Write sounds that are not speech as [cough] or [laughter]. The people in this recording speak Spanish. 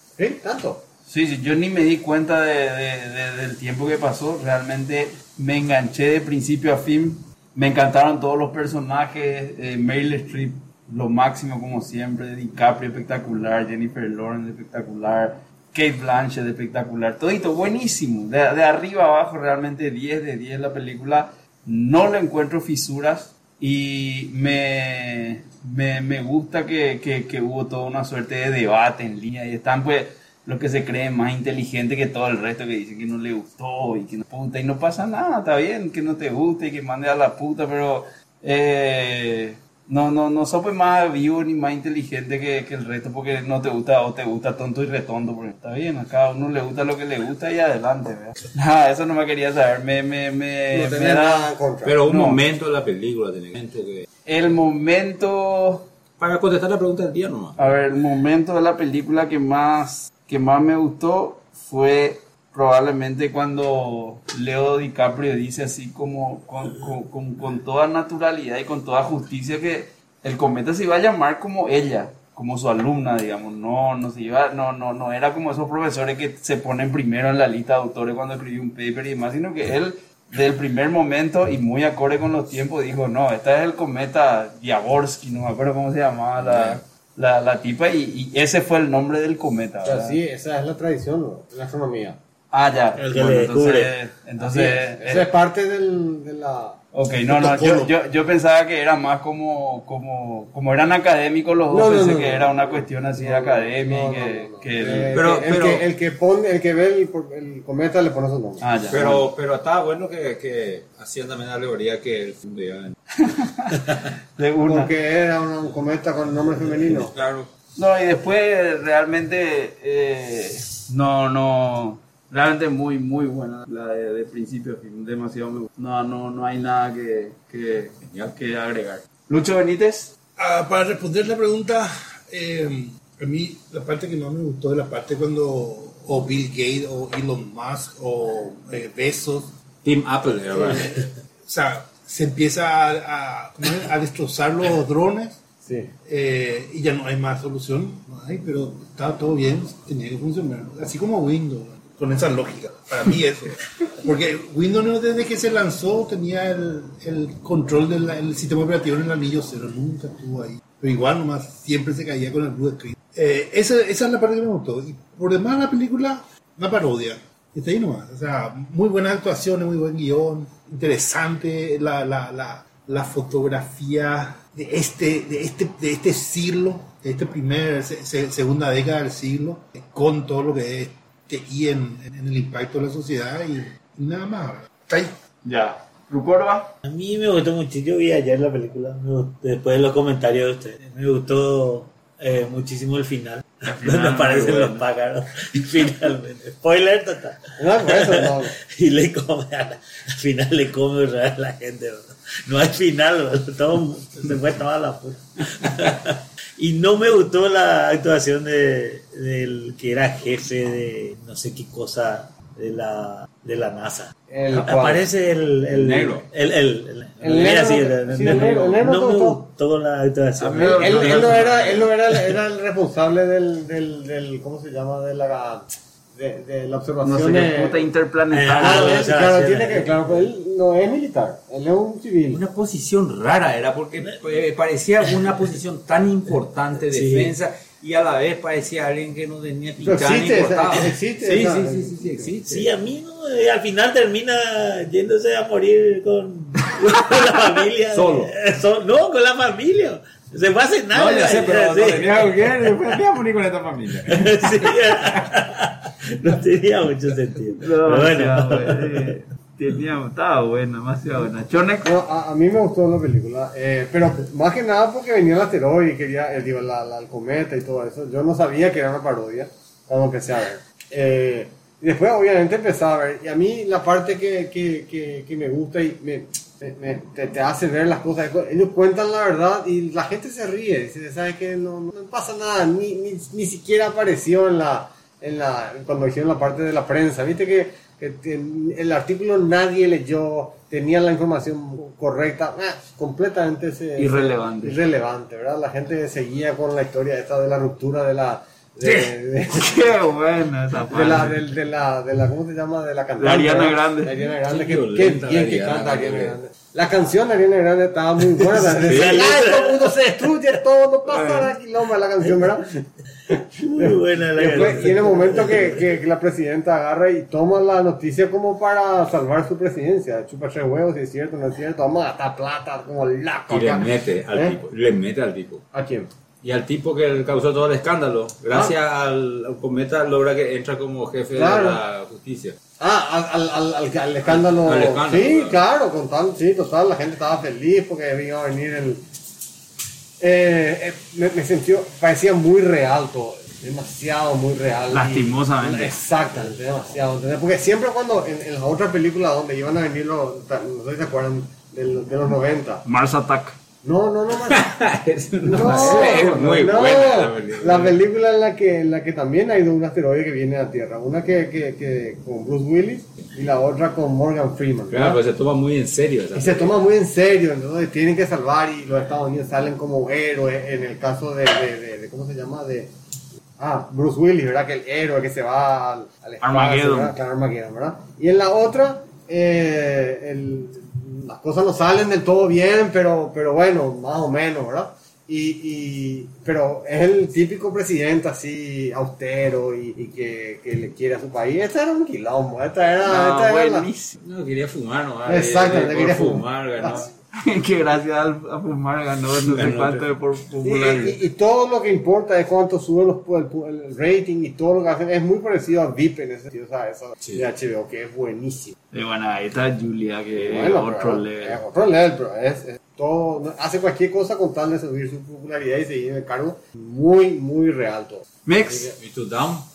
¿Sí? ¿Tanto? Sí, sí, yo ni me di cuenta de, de- de- del tiempo que pasó. Realmente me enganché de principio a fin. Me encantaron todos los personajes. Eh, Meryl Streep, lo máximo como siempre. DiCaprio, espectacular. Jennifer Lawrence, espectacular. Kate Blanchett, espectacular. Todito, buenísimo. De, de arriba a abajo, realmente 10 de 10 la película. No le encuentro fisuras y me, me, me gusta que, que- que hubo toda una suerte de debate en línea y están pues los que se creen más inteligentes que todo el resto que dicen que no le gustó y que no puta y no pasa nada, está bien que no te guste y que mande a la puta, pero eh, no, no, no sos pues más vivo ni más inteligente que, que el resto porque no te gusta o te gusta tonto y retondo, porque está bien, a cada uno le gusta lo que le gusta y adelante, ¿verdad? [laughs] Nada, eso no me quería saber, me, me, me, no me tenés da- nada en contra. Pero un No. momento de la película. tiene que- momento que- el momento, Para contestar la pregunta del día nomás. a ver, el momento de la película que más, que más me gustó fue probablemente cuando Leo DiCaprio dice así como con, con- con- con toda naturalidad y con toda justicia que el cometa se iba a llamar como ella, como su alumna, digamos, no, no se iba, no, no, no era como esos profesores que se ponen primero en la lista de autores cuando escribió un paper y demás, sino que él del primer momento y muy acorde con los tiempos dijo, no, esta es el cometa Diaborsky, no me acuerdo cómo se llamaba la, la, la tipa y, y ese fue el nombre del cometa. O sea, ¿verdad? sí, esa es la tradición, ¿no? la astronomía. Ah, ya. El que Bueno, le entonces, descubre. entonces Así es. eh, Esa es parte del, de la... ok, no, no, yo, protocolo. yo, yo pensaba que era más como, como, como eran académicos los dos, No, no, pensé no, que no. era una cuestión así No, no, académica, no, no, que, no. que- Eh, Pero- el, pero- que, el que pone, el que ve el, el cometa le pone su nombre. ah, ya. Pero, pero estaba bueno que, que hacían también la alegoría que el mundo iba en- de una. Porque era una- un cometa con el nombre femenino. Claro. No, y después realmente, eh, no, no, realmente muy, muy buena la de, de principio, a fin, demasiado me gusta. No, no, no hay nada que, que, que agregar. Lucho Benítez, Ah, para responder la pregunta, eh, a mí la parte que no me gustó es la parte cuando o Bill Gates o Elon Musk o eh, Bezos, eh, Team Apple era, ¿verdad? o sea, se empieza a, a- ¿cómo es? a destrozar los drones Sí. eh, y ya no hay más solución, no hay, pero estaba todo bien, tenía que funcionar, así como Windows, con esa lógica, para mí eso, porque Windows no, desde que se lanzó tenía el, el control del el sistema operativo en el anillo cero, nunca estuvo ahí, pero igual nomás siempre se caía con el blue screen. Eh, esa, esa es la parte que me gustó, y por demás la película, una parodia, está ahí nomás, o sea, muy buenas actuaciones, muy buen guión, interesante la, la, la, la fotografía de este, de este, de este siglo, de este primer, se- se- segunda década del siglo, eh, con todo lo que es TI en, en el impacto de la sociedad y, y nada más. Está ahí. ya. Rucorba, Córdoba? A mí me gustó mucho, yo vi ayer la película, me gustó- después de los comentarios de ustedes, me gustó eh, muchísimo el final, [laughs] donde aparecen los pájaros, [laughs] finalmente. Spoiler total. [laughs] No, por eso no. Y le come, a la- al final le come otra vez a la gente, bro. no hay final, bro. todo se fue toda la puta. [laughs] Y no me gustó la actuación de, del que era jefe de no sé qué cosa de la, de la NASA. El A- cual- Aparece el, el negro. El, el, el, El negro, así, sí, el negro, el negro no me todo, todo. gustó la actuación. Él, él- él no era, él no era, [laughs] era el responsable del, del, del, ¿cómo se llama? De la, de, de la no observación. sé qué de- puta Ah, interplanetaria. Eh, él- o sea, claro, sí, tiene era- que, claro, pues él no es militar, él es un civil. Una posición rara era porque eh, parecía una posición tan importante de Sí. defensa y a la vez parecía alguien que no tenía Pero pichán ni existe esa- cortado. existe sí, esa- sí, sí, sí, sí, existe. Sí, a mí no, eh, al final termina yéndose a morir con, [laughs] con la familia. Solo. Eh, [laughs] so- no, con la familia. Se fue a cenar. No, ya sé, pero sí. no [laughs] tenía con quién, después me iba a morir con esta familia. Sí. [laughs] no tenía mucho sentido. Pero Demasiado [laughs] bueno. buena, eh. Tenía- estaba buena, demasiado buena. Chonex, No, a, a mí me gustó la película, eh, pero más que nada porque venía el asteroide y quería, eh, digo, la, la- el cometa y todo eso. Yo no sabía que era una parodia cuando empecé a ver. Eh, y después, obviamente, empecé a ver. Y a mí la parte que, que, que, que me gusta y me, me- me- te, te hace ver las cosas, ellos cuentan la verdad y la gente se ríe. Dice, ¿sabes qué? No, no pasa nada, ni, ni, ni siquiera apareció en la, en la, cuando hicieron la parte de la prensa. Viste que, que ten- el artículo nadie leyó, tenía la información correcta, ah, completamente se- Irrelevante. irrelevante, ¿verdad? La gente seguía con la historia esta de la ruptura de la. De, de- [laughs] qué buena esa de la, parte. del- de, la, de la, ¿cómo se llama? De la cantante. Ah, La Ariana ¿verdad? Grande. La Ariana Grande, Qué que, violenta qué bien la que Ariana canta Ariana Grande. Grande. La canción de Ariana Grande estaba muy buena. Sí. Decía, "Ay, todo el mundo se destruye, todo, no pasa nada, quilombo la canción, ¿verdad? Muy buena la Y después, y en el canción. momento que, que- que la presidenta agarra y toma la noticia como para salvar su presidencia, chupa tres huevos, si es cierto, no es cierto, vamos a gastar plata como loco. Y le acá. mete al ¿Eh? tipo, le mete al tipo. ¿A quién? Y al tipo que causó todo el escándalo, gracias Ah. al, al cometa, logra que entra como jefe Claro. de la justicia. Ah, al, al, al, al- al escándalo. Al escándalo, sí, claro. claro, con tal, sí, total, la gente estaba feliz porque iba a venir el. Eh, eh, me, me sintió, parecía muy real todo, demasiado muy real. y- Lastimosamente. Exactamente, demasiado. ¿entendés? Porque siempre cuando en, en las otras películas donde iban a venir los, no sé si se acuerdan, de, los- de los 90, Mars Attack. No, no, no, Max. [laughs] es No, es muy no. buena la película. La película en la que, en la que también ha ido un asteroide que viene a la Tierra. Una que, que, que con Bruce Willis y la otra con Morgan Freeman. Claro, pero se toma muy en serio. esa Y se toma muy en serio, entonces tienen que salvar y los Estados Unidos salen como héroes en el caso de, de- de- de- ¿cómo se llama? De, ah, Bruce Willis, ¿verdad? Que el héroe que se va al, al espacio, Armageddon. ¿verdad? Claro, Armageddon, ¿verdad? Y en la otra, eh, el- las cosas no salen del todo bien, pero, pero bueno, más o menos, ¿verdad? Y, y- pero es el típico presidente así austero y, y que, que le quiere a su país. Esta era un quilombo, esta era, No, Ah, esta era la- Ah, buenísimo. [laughs] No, quería fumar, no. Exacto, Eh, le por quería fumar, fumar. Ah, ganó. que gracias al- a fumar ganó no sé Ganó, cuánto de pero- por Sí, popularidad. Y, y todo lo que importa es cuánto suben los, pu- el, pu- el rating y todo lo que hacen. Es muy parecido a VIP en ese sentido, o sea, eso Sí. de HBO, que es buenísimo. Y bueno, ahí está Julia, que Bueno, es Eh, otro pero- eh, level. Es otro level, pero es, es todo, no- hace cualquier cosa con tal de subir su popularidad y seguir en el cargo. Muy, muy real todo. Mix, ¿Y tú, Down?